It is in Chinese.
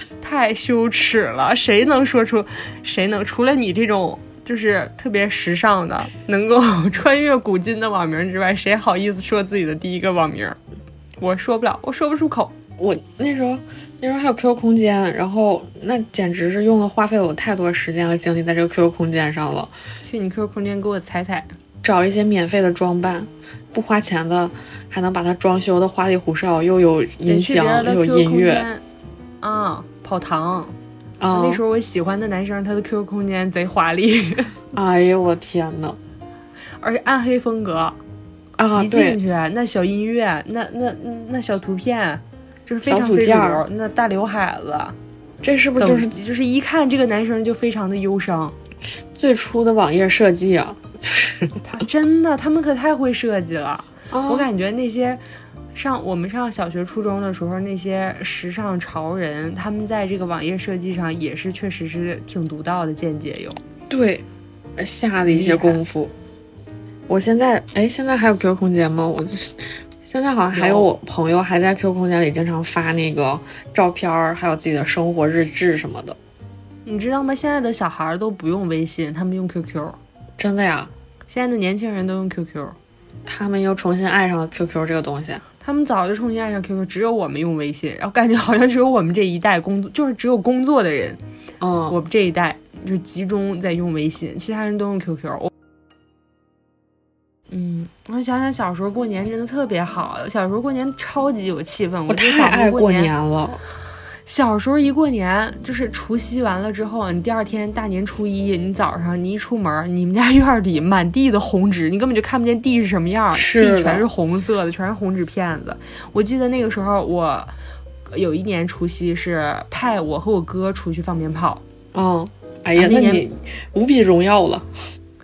太羞耻了！谁能说出，谁能除了你这种就是特别时尚的，能够 穿越古今的网名之外，谁好意思说自己的第一个网名？我说不了，我说不出口。我那时候那时候还有 QQ 空间，然后那简直是用了花费了我太多时间和精力在这个 QQ 空间上了。去你 QQ 空间给我踩踩。找一些免费的装扮，不花钱的，还能把它装修的花里胡哨，又有音也去别响人的又 QQ 有音乐空间啊，跑堂啊！那时候我喜欢的男生，他的 QQ 空间贼华丽， 哎呦我天呐！而且暗黑风格，啊一对进去那小音乐，那那那小图片，就是非小常组非主件儿流，那大刘海子，这是不是等就是就是一看这个男生就非常的忧伤，最初的网页设计啊？ 他真的他们可太会设计了，啊我感觉那些。上我们上小学、初中的时候，那些时尚潮人，他们在这个网页设计上也是确实是挺独到的见解有。对，下了一些功夫。我现在哎，现在还有 QQ 空间吗？我就是现在好像还有有我朋友还在 QQ 空间里经常发那个照片儿，还有自己的生活日志什么的。你知道吗？现在的小孩儿都不用微信，他们用 QQ。真的呀，现在的年轻人都用 QQ，他们又重新爱上了 QQ 这个东西。他们早就重新爱上 QQ，只有我们用微信。然后感觉好像只有我们这一代工作，就是只有工作的人，嗯，我们这一代就集中在用微信，其他人都用 QQ。我嗯，我想想小时候过年真的特别好，小时候过年超级有气氛。我我觉得太小时爱候过年年了。小时候一过年，就是除夕完了之后，你第二天大年初一，你早上你一出门，你们家院儿里满地的红纸，你根本就看不见地是什么样儿，是的地全是红色的，全是红纸片子。我记得那个时候我。呃有一年除夕是派我和我哥出去放鞭炮，嗯，哎呀，啊那那年你无比荣耀了。